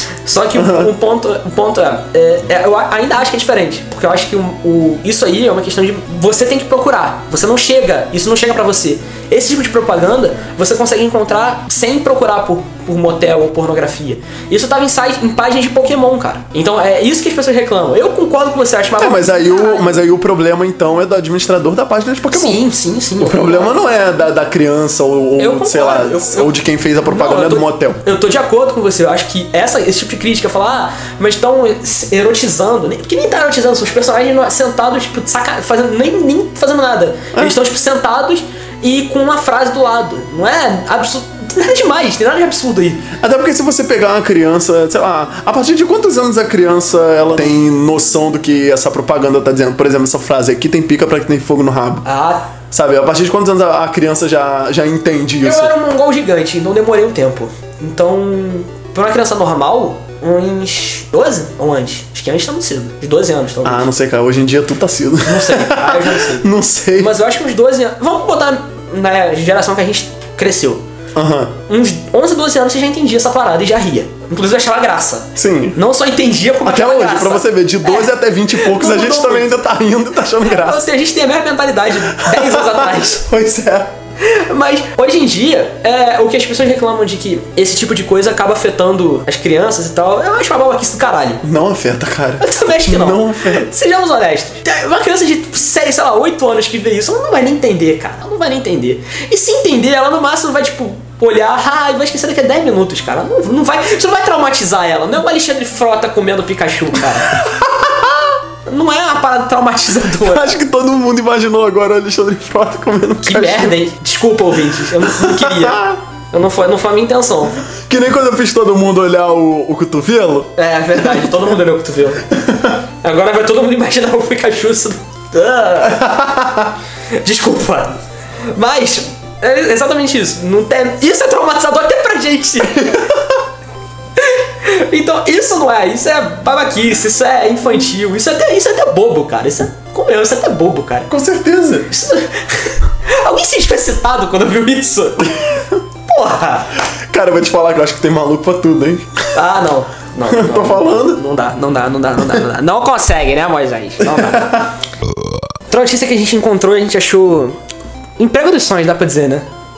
Só que o um ponto, um ponto é, é, é, eu a- ainda acho que é diferente, porque eu acho que o, o- isso aí é uma questão de você tem que procurar. Você não chega, isso não chega pra você. Esse tipo de propaganda você consegue encontrar sem procurar por, por motel ou pornografia. Isso tava em site, em páginas de Pokémon, cara. Então é isso que as pessoas reclamam. Eu concordo com você, acho É, mas aí, o, Caralho. mas aí o problema então é do administrador da página de Pokémon. Sim, sim, sim. O problema não é da, da criança ou, ou, Eu concordo, sei lá, eu- ou de quem fez a propaganda Não, eu tô- do motel. Eu tô de acordo com você. Eu acho que essa, esse tipo de crítica, falar, ah, mas estão erotizando. nem- Porque nem tá erotizando, são os personagens no- sentados, tipo, saca, fazendo, nem, nem fazendo nada. É. Eles estão, tipo, sentados e com uma frase do lado. Não é absurdo. Nada demais, tem nada de absurdo aí. Até porque se você pegar uma criança, sei lá, a partir de quantos anos a criança ela tem noção do que essa propaganda tá dizendo? Por exemplo, essa frase aqui tem pica pra que tem fogo no rabo. Ah, Sabe, a partir de quantos anos a, a criança já, já entende isso? eu era um mongol gigante, então demorei um tempo. Então, pra uma criança normal, uns 12 ou antes. Acho que antes tá muito cedo. Uns 12 anos, talvez. Ah, não sei, cara. Hoje em dia tudo tá cedo. Não sei. Ah, eu já não sei. não sei. Mas eu acho que uns 12 anos. Vamos botar na geração que a gente cresceu. Aham. Uns 11, 12 anos você já entendia essa parada e já ria. Inclusive eu achava graça. Sim. Não só entendia, como Até achava hoje, graça. pra você ver, de 12 até 20 e poucos, Não a gente mudou também muito. ainda tá rindo e tá achando graça. Assim, a gente tem a mesma mentalidade de 10 anos atrás. Pois é. Mas hoje em dia, é, o que as pessoas reclamam de que esse tipo de coisa acaba afetando as crianças e tal, eu acho uma babaquice do caralho. Não afeta, cara. Eu também acho que não. Não afeta. Sejamos honestos. Uma criança de, sei, sei lá, 8 anos que vê isso, ela não vai nem entender, cara. Ela não vai nem entender. E se entender, ela no máximo vai, tipo, olhar, ah, e vai esquecer daqui a 10 minutos, cara. Não, não vai, isso não vai traumatizar ela. Não é o Alexandre Frota comendo Pikachu, cara. não é uma parada traumatizadora. Acho que todo mundo imaginou agora o Alexandre Frota comendo Que cachorro. merda, hein? Desculpa, ouvintes. Eu não, não queria. Eu não foi, não foi a minha intenção. Que nem quando eu fiz todo mundo olhar o, o cotovelo. É, é verdade, todo mundo olhou o cotovelo. Agora vai todo mundo imaginar o Pikachu. isso- Ah. Desculpa. Mas, é exatamente isso. Não tem... Isso é traumatizador até pra gente. Então, isso não é, isso é babaquice, isso é infantil, isso é até, isso é até bobo, cara. Isso é, como é, isso é até bobo, cara. Com certeza. Isso- Alguém se sentiu excitado quando viu isso? Porra! Cara, eu vou te falar que eu acho que tem maluco pra tudo, hein? Ah, não. Não, não, Tô falando. Não dá, não dá, não dá, não dá, não dá. Não consegue, né, Moisés? Não dá. Outra notícia que a gente encontrou, a gente achou. Emprego dos sonhos, dá pra dizer, né?